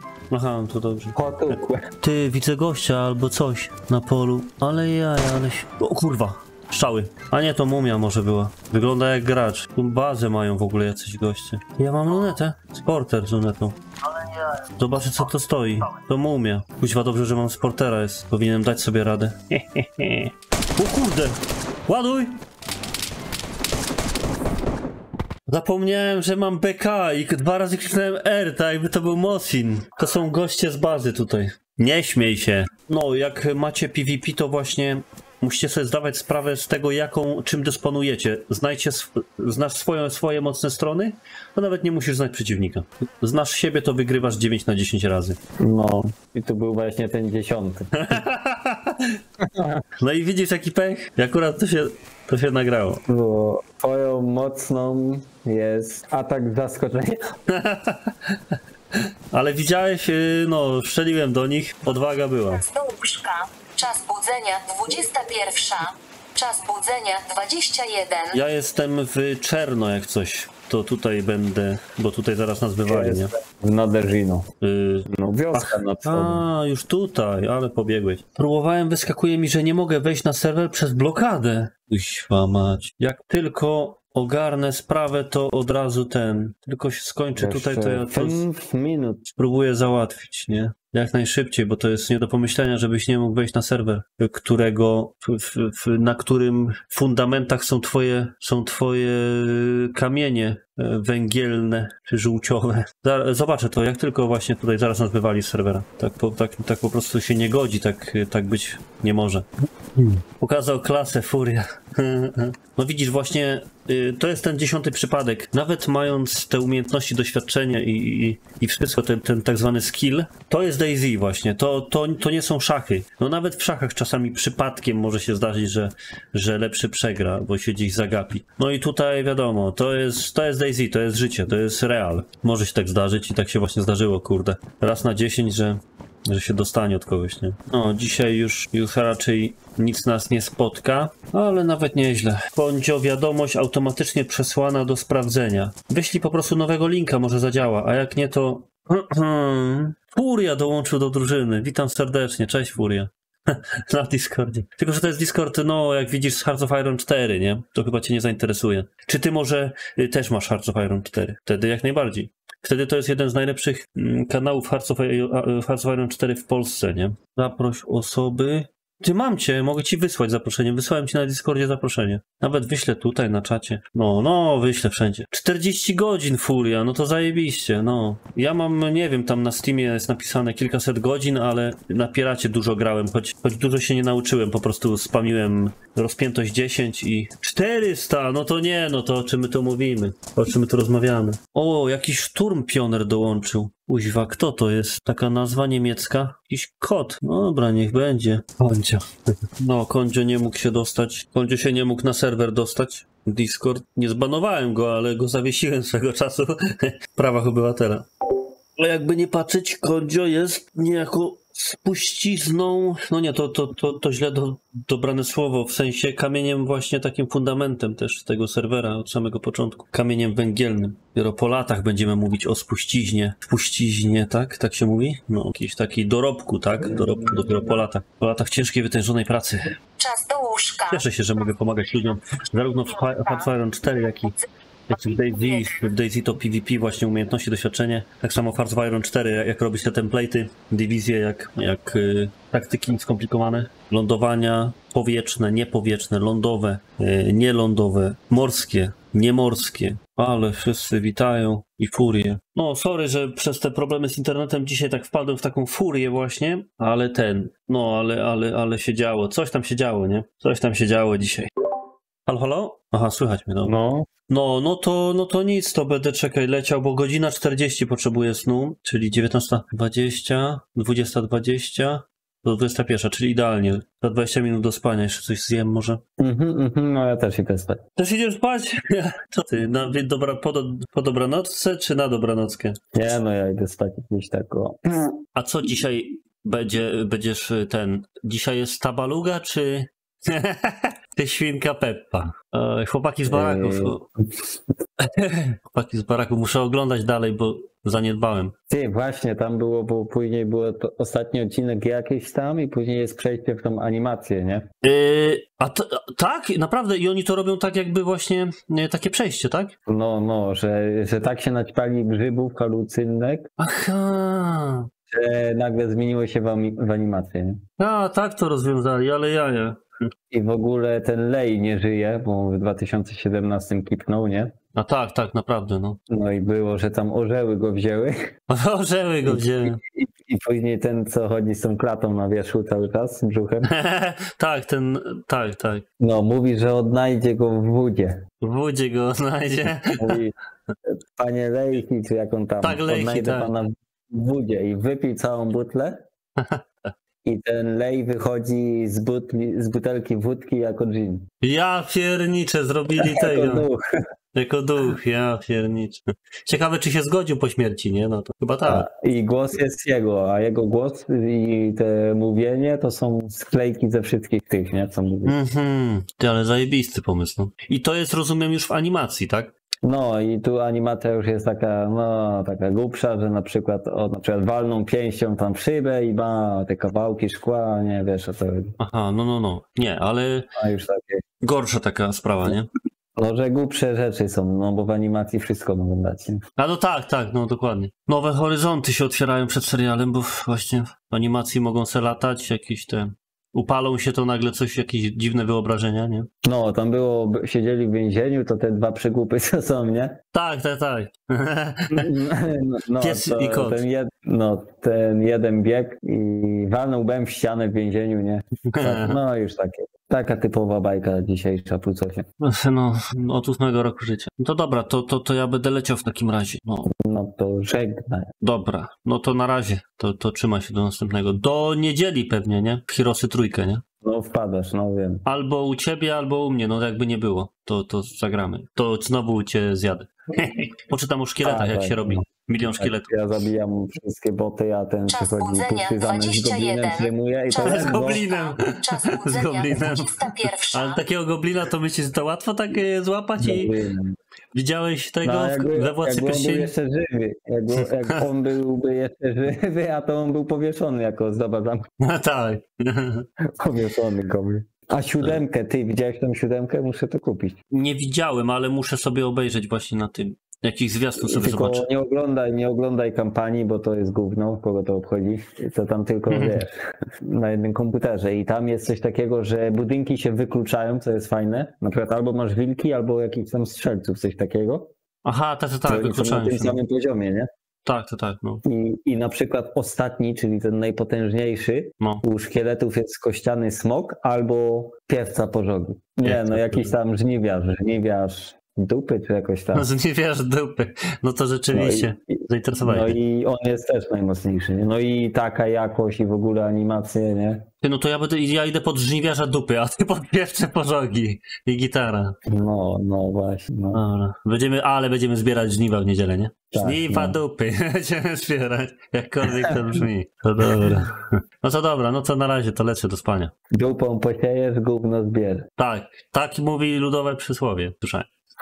Aha, to dobrze. Ty, widzę gościa albo coś na polu, ale ja, ale się... O kurwa, strzały. A nie, to mumia może była. Wygląda jak gracz. Tu bazę mają w ogóle jacyś goście. Ja mam lunetę. Sporter z lunetą. Zobaczę co to stoi. To mumia. Kuźwa, dobrze, że mam sportera jest. Powinienem dać sobie radę. o kurde! Ładuj! Zapomniałem, że mam BK i dwa razy kliknąłem R, tak jakby to był Mosin. To są goście z bazy tutaj. Nie śmiej się. No, jak macie PvP, to właśnie musicie sobie zdawać sprawę z tego, jaką, czym dysponujecie. Znajdźcie, sw- znasz swoje, swoje mocne strony, to nawet nie musisz znać przeciwnika. Znasz siebie, to wygrywasz 9 na 10 razy. No, i tu był właśnie ten dziesiąty. No i widzisz jaki pech? I akurat to się, to się nagrało. Bo twoją mocną jest atak zaskoczenia. Ale widziałeś, yy, no, strzeliłem do nich, odwaga była. Czas budzenia 21. Czas budzenia 21. Ja jestem w czerno jak coś. To tutaj będę, bo tutaj zaraz nas wywali, nie? W Naderzino. Yy, No wioska sobą. a, już tutaj, ale pobiegłeś. Próbowałem, wyskakuje mi, że nie mogę wejść na serwer przez blokadę. Uśwa mać. Jak tylko ogarnę sprawę, to od razu ten. Tylko się skończy tutaj, to ja to 5 minut. spróbuję załatwić, nie? Jak najszybciej, bo to jest nie do pomyślenia, żebyś nie mógł wejść na serwer, którego, w, w, na którym fundamentach są twoje, są twoje kamienie. e, węgielne czy żółciowe. Zobaczę to, jak tylko właśnie tutaj zaraz nas wywali z serwera. Tak po, tak, tak po prostu się nie godzi, tak, tak być nie może. Pokazał klasę Furia. No widzisz, właśnie y, to jest ten dziesiąty przypadek. Nawet mając te umiejętności, doświadczenie i, i, i wszystko, ten, ten tak zwany skill, to jest Daisy właśnie. To, to, to nie są szachy. No nawet w szachach czasami przypadkiem może się zdarzyć, że, że lepszy przegra, bo się gdzieś zagapi. No i tutaj wiadomo, to jest, to jest To jest życie, to jest real. Może się tak zdarzyć i tak się właśnie zdarzyło, kurde. Raz na dziesięć, że że się dostanie od kogoś, nie? No, dzisiaj już, już raczej nic nas nie spotka, ale nawet nieźle. Bądź wiadomość automatycznie przesłana do sprawdzenia. Wyślij po prostu nowego linka, może zadziała, a jak nie, to... Furia dołączył do drużyny. Witam serdecznie, cześć Furia. Na Discordzie. Tylko, że to jest Discord, no, jak widzisz, Hearts of Iron 4, nie? To chyba cię nie zainteresuje. Czy ty może y, też masz Hearts of Iron 4? Wtedy jak najbardziej. Wtedy to jest jeden z najlepszych mm, kanałów Hearts of, I- a- Hearts of Iron 4 w Polsce, nie? Zaproś osoby. Ty mam cię, mogę ci wysłać zaproszenie. Wysłałem ci na Discordzie zaproszenie. Nawet wyślę tutaj na czacie. No, no, wyślę wszędzie. 40 godzin Furia, no to zajebiście, no. Ja mam, nie wiem, tam na Steamie jest napisane kilkaset godzin, ale na Piracie dużo grałem, choć, choć dużo się nie nauczyłem, po prostu spamiłem rozpiętość 10 i 400, no to nie, no to o czym my tu mówimy, o czym my tu rozmawiamy. O, jakiś szturm pioner dołączył. Uźwa, kto to jest? Taka nazwa niemiecka? Jakiś kot. No dobra, niech będzie. Kondzio. No, Kondzio nie mógł się dostać. Kondzio się nie mógł na serwer dostać. Discord. Nie zbanowałem go, ale go zawiesiłem swego czasu w prawach obywatela. Ale jakby nie patrzeć, Kondzio jest niejako spuścizną, no nie, to, to, to, to źle do, dobrane słowo, w sensie kamieniem właśnie takim fundamentem też tego serwera od samego początku. Kamieniem węgielnym. Dopiero po latach będziemy mówić o spuściźnie. Spuściźnie, tak? Tak się mówi? No, jakiś taki dorobku, tak? Dorobku dopiero po latach. Po latach ciężkiej, wytężonej pracy. Czas do łóżka. Cieszę się, że mogę pomagać ludziom zarówno w Iron 4, jak i jak w Daisy, w Daisy to PvP, właśnie umiejętności, doświadczenie. Tak samo of Iron 4, jak, jak robić te template'y, dywizje, jak, jak y, taktyki skomplikowane, lądowania powietrzne, niepowietrzne, lądowe, y, nielądowe, morskie, niemorskie. Ale wszyscy witają i furię. No, sorry, że przez te problemy z internetem dzisiaj tak wpadłem w taką furię właśnie, ale ten, no, ale, ale, ale się działo. Coś tam się działo, nie? Coś tam się działo dzisiaj. Halo, halo? Aha, słychać mnie, no. No, No, no to, no to nic, to będę czekaj, leciał, bo godzina 40 potrzebuję snu, czyli 19.20, 20.20, do 21, czyli idealnie. Za 20 minut do spania, jeszcze coś zjem może. mhm, mhm, no ja też idę spać. Też idziesz spać? Co ty, na, dobra, po, do, po dobranocce, czy na dobranockę? Nie, no ja idę spać gdzieś tak o... A co dzisiaj będzie, będziesz ten, dzisiaj jest tabaluga, czy... Ty świnka Peppa. Oj, chłopaki z baraków. Eee, Chłopaki z baraków muszę oglądać dalej, bo zaniedbałem. Ty, właśnie, tam było, bo później było to ostatni odcinek jakiś tam i później jest przejście w tą animację, nie? Yy, a t- tak, naprawdę i oni to robią tak jakby właśnie nie, takie przejście, tak? No, no, że, że tak się naćpali grzybów, halucynek, Aha. że nagle zmieniło się w, ami- w animację, nie? A, tak to rozwiązali, ale jaja. I w ogóle ten Lej nie żyje, bo w 2017 kipnął, nie? A tak, tak, naprawdę, no. No i było, że tam orzeły go wzięły Orzeły go wzięły. i, i później ten, co chodzi z tą klatą na wierzchu cały czas, brzuchem, tak, ten, tak, tak. no mówi, że odnajdzie go w wodzie. W wodzie go znajdzie. Mówi, panie Lejchi, czy jak on tam, Tak, Lejchi, odnajdę tak. pana w wodzie i wypił całą butlę i ten lej wychodzi z, butli, z butelki wódki jako gin. Ja pierniczę, zrobili Jako tego. duch. Jako duch, ja pierniczę. Ciekawe, czy się zgodził po śmierci, nie? No to chyba tak. I głos jest jego, a jego głos i te mówienie to są sklejki ze wszystkich tych, nie, co mówi. Mhm, ty, ale zajebisty pomysł. No. I to jest, rozumiem, już w animacji, tak? No i tu animacja już jest taka, no, taka głupsza, że na przykład, o, na przykład walną pięścią tam w szybę i ma te kawałki szkła, nie wiesz o co. Aha, no, no, no. Nie, ale A już takie, gorsza taka sprawa, nie? no, że głupsze rzeczy są, no bo w animacji wszystko mogą dać. Nie? A no tak, tak, no dokładnie. Nowe horyzonty się otwierają przed serialem, bo właśnie w animacji mogą se latać, jakieś te... Upalą się to nagle coś, jakieś dziwne wyobrażenia, nie? No, tam było, siedzieli w więzieniu, to te dwa przygłupy co są, nie? Tak, tak, tak. No, Pies i kot. Ten, jed, no, ten jeden bieg i walnąłbym w ścianę w więzieniu, nie? Tak, no już takie. Taka typowa bajka dzisiejsza 8. No, od ósmego roku życia. No to dobra, to, to, to ja będę leciał w takim razie. No, No to żegnaj. dobra. No to na razie. To, to trzymaj się do następnego. Do niedzieli pewnie, nie? Hirosy trójkę, nie? No wpadasz, no wiem. Albo u ciebie, albo u mnie. No jakby nie było, to, to zagramy. To znowu cię zjadę. Poczytam o szkieletach, Tak, jak tak, się robi. no. Milion Tak, szkieletów. ja zabijam wszystkie boty, a ten Czas przychodzi pusty zamek z 21. goblinem przejmuje i to Czas jest Z goblinem. Czas Z goblinem. 21. Ale takiego goblina to myślisz, że to łatwo tak e, złapać i goblinem. Widziałeś tego No, jakby, we Władcy jakby on był Pierścieni? jeszcze żywy, jakby, jak on byłby jeszcze żywy, a to on był powieszony jako zdoba zamku. No tak. Powieszony goblin. A siódemkę, ty widziałeś tą siódemkę? Muszę to kupić. Nie widziałem, ale muszę sobie obejrzeć właśnie na tym. Jakich zwiastun sobie Tylko zobaczę. nie oglądaj, nie oglądaj kampanii, bo to jest gówno, kogo to obchodzi. To tam tylko Mhm. wiesz, na jednym komputerze. I tam jest coś takiego, że budynki się wykluczają, co jest fajne. Na przykład albo masz wilki, albo jakichś tam strzelców, coś takiego. Aha, tak, tak, co tak, są na tym no. samym poziomie, nie? Tak, tak, tak, no. I, I na przykład ostatni, czyli ten najpotężniejszy, no. u szkieletów jest kościany smok albo piewca pożogi. Nie, Piewca no jakiś tam żniwiarz, żniwiarz dupy czy jakoś tam. No, nie wiesz dupy. No to rzeczywiście No i, zainteresowałeś no i on jest też najmocniejszy. nie? No i taka jakość i w ogóle animacje, nie? No to ja będę, ja idę pod żniwiarza dupy, a ty pod pierwsze pożogi i gitara. No, no właśnie. No. Dobra. Będziemy, ale będziemy zbierać żniwa w niedzielę, nie? Tak, żniwa no. dupy. będziemy zbierać. Jakkolwiek to brzmi. To dobra. No to dobra, no to na razie to lecę do spania. Dupą posiejesz, gówno zbierz. Tak, tak mówi ludowe przysłowie. Słyszałem.